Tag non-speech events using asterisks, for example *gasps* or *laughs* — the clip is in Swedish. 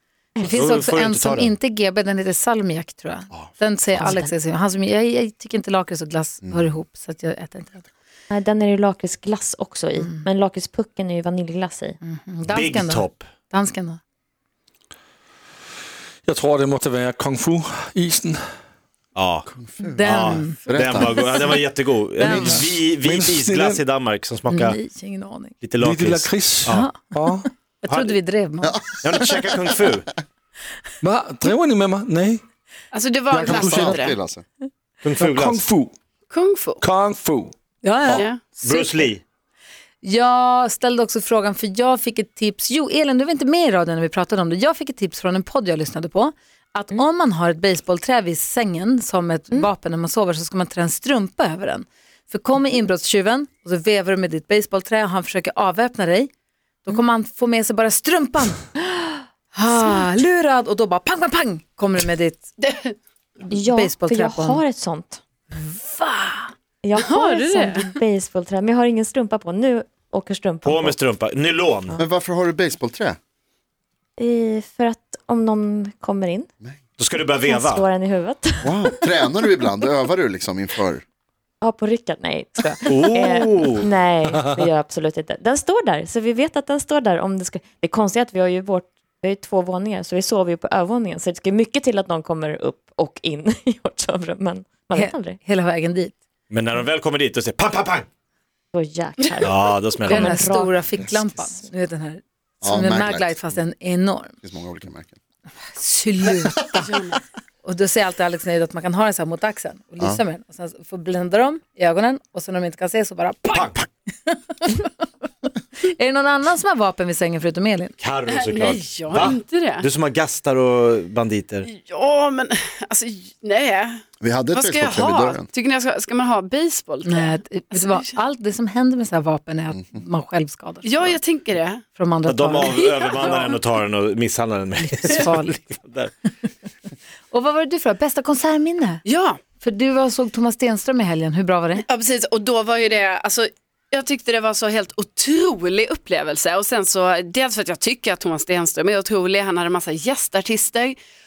Det finns Då också får du en inte ta som den. inte är GB, den heter salmiak tror jag. Den säger Alex, är sin- han som, jag, jag tycker inte lakrits och glass Mm. hör ihop så att jag äter inte den. Nej, den är det lakritsglass också i. Men lakritspucken är ju vaniljglass i. Mm, Big Dansken då? top. Dansken då? Jeg tror, det måtte være Kung Fu-isen. Ja, Den? den var, go- ja, den var jättegod. Den En var- vi- Vit Minns ni isglass den? i Danmark som smakade Mm. Nej, ingen aning. lite Lille lakrits. lakrids. Ja. Ja. Jag trodde vi drev med honom. Jag har inte käkat kung fu. Hvad? Driver ni med mig? Nej. Alltså det var en Jag kan glass, fortsätta hette det. Alltså. Kung fu-glass. Kung Fu. Kung fu. Kung Fu. Ja, ja. Ja. Bruce Lee. Jag ställde också frågan för jag fick ett tips. Jo, Elin, du var inte med i radion när vi pratade om det. Jag fick ett tips från en podd jag lyssnade på. Att Mm. om man har ett baseballträ vid sängen som ett vapen när man sover så ska man trä en strumpa över den. För kommer inbrottstjuven och så vevar du med ditt baseballträ och han försöker avväpna dig, Mm. då kommer han få med sig bara *gasps* strumpan. Ah, lurad och då bara pang, pang, pang kommer du med ditt. Ja, för jag Baseballträ på honom. har ett sånt. Va? Jag har, du ett sånt basebollträ, men jag har ingen strumpa på. Nu åker strumpan På på. med strumpa. Nylon. Men varför har du baseballträ? I, för att om någon kommer in, Då ska du börja kan veva. slå den i huvudet. Wow. Tränar du ibland? Övar du liksom inför? Ja, på Rickard, nej. tror *laughs* jag. Oh. Eh, nej, det gör jag absolut inte. Den står där, så vi vet att den står där. Om det, ska... det är konstigt att vi har ju vårt vi har ju två våningar, så vi sover ju på övervåningen. Så det ska mycket till att någon kommer upp och in *laughs* i vårt sovrum, men man vet aldrig. Hela vägen dit. Men när de väl kommer dit, då säger pang, pang, pang. Så jäklar. Ja, då Det är smäller den de. här men bra. stora ficklampan. Nu vet den här, Ja, som en Maglite. maglite fast en enorm. Det finns många olika märken. sluta. och då säger alltid Alex nöjd att man kan ha den så här mot axeln och lysa med den. Och sen så får blända dem i ögonen och sen när de inte kan se så bara pang! Pang, pang. *laughs* Är det någon annan som har vapen vid sängen förutom Elin? Carro såklart. Nej, jag har Va? inte det. Du som har gastar och banditer. Ja, men alltså, nej. Vi hade ett Vad ska jag högskottkärr vid ha? dörren. Tycker ni jag ska, ska man ha baseball? Nej, det- vet alltså, du vad? Allt det som händer med sådana här vapen är att man själv skadar sig. Ja, jag tänker det. För de andra Att de tar av, det. övermannar den och tar den och misshandlar den. *laughs* Med. Livsfarligt. Där. Och vad var det du frågade? Bästa konsertminne? Ja, För du var och såg Thomas Stenström i helgen, hur bra var det? ja precis. Och då var ju det, alltså, jag tyckte det var så helt otrolig upplevelse. Och sen så, dels för att jag tycker att Thomas Stenström är otrolig, han hade massa gästartister.